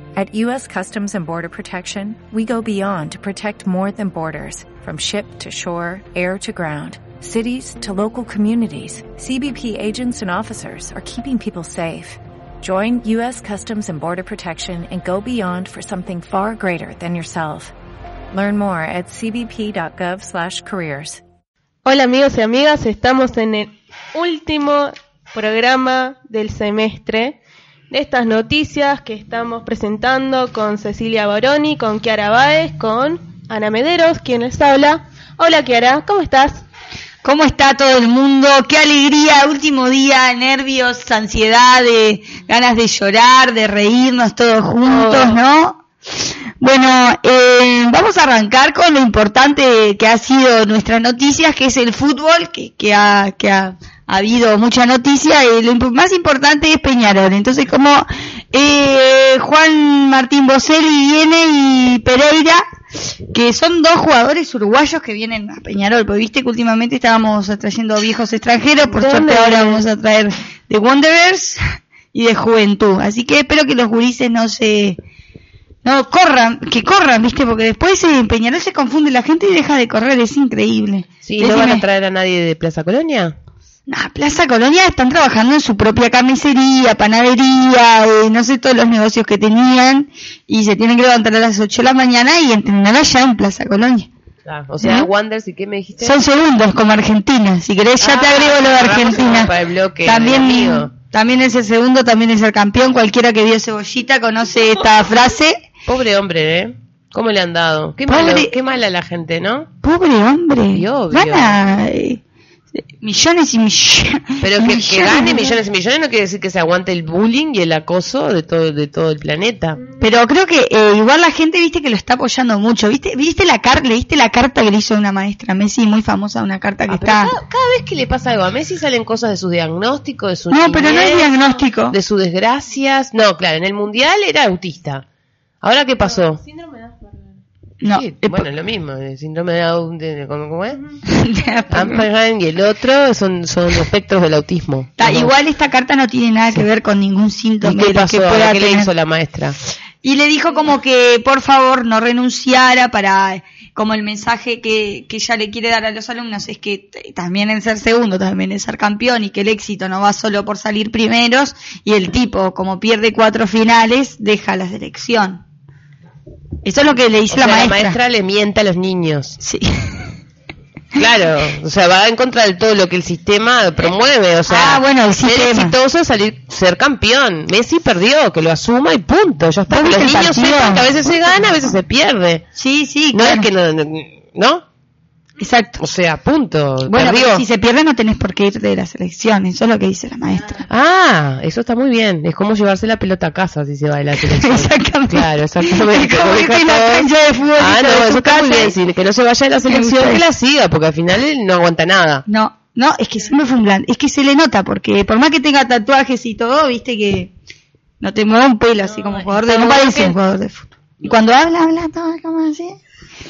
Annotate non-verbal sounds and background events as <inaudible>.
At U.S. Customs and Border Protection, we go beyond to protect more than borders from ship to shore, air to ground cities to local communities, CBP agents and officers are keeping people safe. Join U.S. Customs and Border Protection and go beyond for something far greater than yourself. Learn more at cbp.gov/careers. Hola amigos y amigas, estamos en el último programa del semestre de estas noticias que estamos presentando con Cecilia Baroni, con Kiara Báez, con Ana Mederos, quien les habla. Hola Kiara, ¿cómo estás? ¿Cómo está todo el mundo? ¡Qué alegría! Último día, nervios, ansiedad, de ganas de llorar, de reírnos todos juntos, ¿no? Bueno, eh, vamos a arrancar con lo importante que ha sido nuestras noticias, que es el fútbol, que, que, ha, que ha, ha habido mucha noticia, y lo más importante es Peñarol. Entonces, como eh, Juan Martín Boselli viene y Pereira, que son dos jugadores uruguayos que vienen a Peñarol, porque viste que últimamente estábamos atrayendo viejos extranjeros, por suerte ahora vamos a traer de Wanderers y de Juventud, así que espero que los gurises no se no corran, que corran, viste, porque después en Peñarol se confunde la gente y deja de correr, es increíble. Sí, ¿no van a traer a nadie de Plaza Colonia? No, Plaza Colonia están trabajando en su propia carnicería, panadería, eh, no sé, todos los negocios que tenían y se tienen que levantar a las 8 de la mañana y entrenar allá en Plaza Colonia. Ah, o sea, ¿no? Wonders, ¿y qué me dijiste? Son segundos como Argentina, si querés ya ah, te agrego lo de Argentina. Para el bloque, también, amigo. también es el segundo, también es el campeón, cualquiera que vio Cebollita conoce esta frase. Pobre hombre, ¿eh? ¿Cómo le han dado? Qué, malo, qué mala la gente, ¿no? Pobre hombre. Y obvio. Van a, eh, millones y millones. Pero que, millones, que, gane millones y millones no quiere decir que se aguante el bullying y el acoso de todo de todo el planeta. Pero creo que eh, igual la gente viste que lo está apoyando mucho. ¿Viste viste la carta, leíste la carta que le hizo una maestra Messi muy famosa, una carta que ah, está cada, cada, vez que le pasa algo a Messi salen cosas de su diagnóstico, de su No, niñez, pero no es diagnóstico. De sus desgracias. No, claro, en el mundial era autista. Ahora qué pasó? Síndrome de no, eh, <laughs> sí, bueno, es lo mismo, el síndrome de Down, ¿cómo, cómo es? Amperman y el otro son, son espectros del autismo. Ta, Ah, igual esta carta no tiene nada que ver con ningún síntoma qué pasó? que pueda ¿Qué le hizo la maestra? Y le dijo como que por favor no renunciara para, como el mensaje que, que ella le quiere dar a los alumnos es que también en ser segundo, también en ser campeón y que el éxito no va solo por salir primeros y el tipo como pierde cuatro finales deja la selección. Eso es lo que le dice o la sea, maestra. La maestra le mienta a los niños. Sí. Claro, o sea, va en contra de todo lo que el sistema promueve, o sea, ah, bueno, el ser sistema. exitoso salir ser campeón. Messi perdió, que lo asuma y punto. Ya está. Los niños sepan que a veces se gana, a veces se pierde. Sí, sí, No claro. es que no, no, no, Exacto. O sea, punto. Bueno, pero si se pierde no tenés por qué ir de la selección, eso es lo que dice la maestra. Ah, eso está muy bien. Es como llevarse la pelota a casa si se va de la selección. <laughs> exactamente. Ah, Claro, exactamente. Es <laughs> como que en la cancha de fútbol. Ah, no, eso está muy bien. Si, que no se vaya <laughs> de la selección, que la siga, porque al final él no aguanta nada. No, no, es que siempre fue un plan. Es que se le nota, porque por más que tenga tatuajes y todo, viste que no te mueve un pelo así como jugador de... No parece un jugador de fútbol. Y cuando habla, habla todo como así...